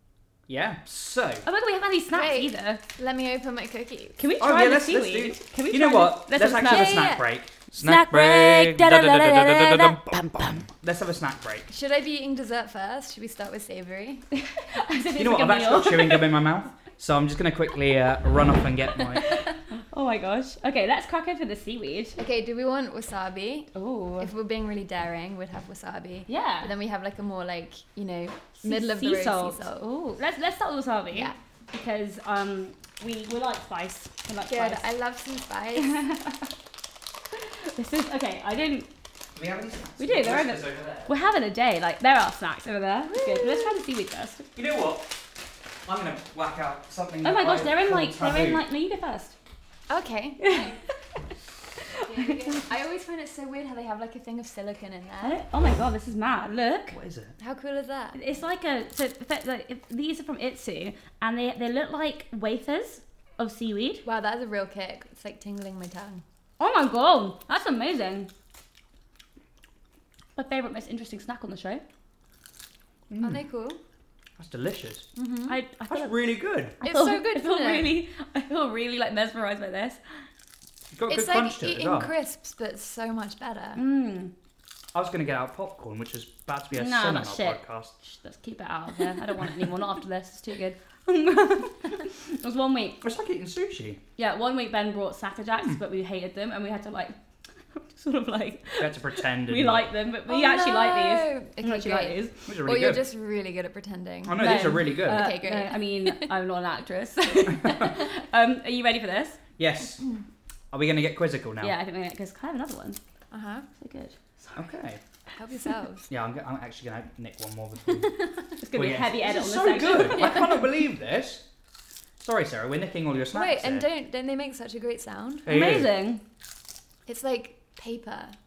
Yeah. So. Oh my god, we haven't had any snacks Great. either. Let me open my cookies. Can we Oh try yeah, the let's, let's seaweed? do. Can we you try know what? The, let's, Let's, have a actually have a snack. snack break. Snack break. Da- da- da- da- da- da- da- da- Da-da-da-da-da-da-da. da- bum, bum. Let's have a snack break. Should I be eating dessert first? Should we start with savory? snack. You know what? I've actually got chewing gum in my mouth, so I'm just gonna quickly uh, run off and get my. Oh my gosh. Okay, let's crack open the seaweed. Okay, do we want wasabi? Oh. If we're being really daring, we'd have wasabi. But Yeah. then we have like a more like, you know, middle of the road sea salt. salt. Ooh, let's let's start with wasabi. Yeah. Because um we we like spice. We like Good. spice. I love some spice. This is okay. I didn't. We have any snacks? We do, they're in it. over there. We're having a day. Like there are snacks over there. Good. Let's try the seaweed first. You know what? I'm gonna whack out something. Oh my that gosh, Mm, I they're in call like they're in taboo. like. No, you go first. okay. There we go. I always find it so weird how they have like a thing of silicon in I there. don't, oh my god, this is mad. Look. What is it? How cool is that? It's like a so the fact that if- these are from Itsu and they they look like wafers of seaweed. Wow, that is a real kick. It's like tingling my tongue. Oh my god, that's amazing. My favorite, most interesting snack on the show. Mm-hmm. Aren't Hmm. they cool? Mm, That's delicious. I, I feel That's like- really good. I It's feel- so good, I feel isn't it? really, I feel really like mesmerized by this. You've got a It's good like crunch e- to it as eating well. crisps, but so much better. Mm. I was gonna get out popcorn, which is about to be a Nah, cinema that's shit. podcast. Shh, Let's keep it out of there. I don't want it anymore. Not after this. It's too good. it was one week. It's like eating sushi. Yeah, one week Ben brought Sacker Jacks, but we hated them, and we had to like, sort of like, You had to pretend. we and like them, but we actually like these. these. We Oh, Okay, actually great. like these. These are or really you're good. just really good at pretending. I know these are Ben, really good. uh, Okay, great. no, I mean, I'm not an actress. um, are you ready for this? yes. Are we gonna get quizzical now? Yeah, I think we're because I have another one. So Uh huh. good. Okay. Help yourselves. Yeah, I'm, go- I'm actually gonna nick one more. Before we- It's gonna Well, be a yeah. heavy edit on This the is segment. so good. I cannot believe this. Sorry, Sarah, we're nicking all your snacks. Wait, and here. don't don't they make such a great sound? They do. Amazing. It's like paper.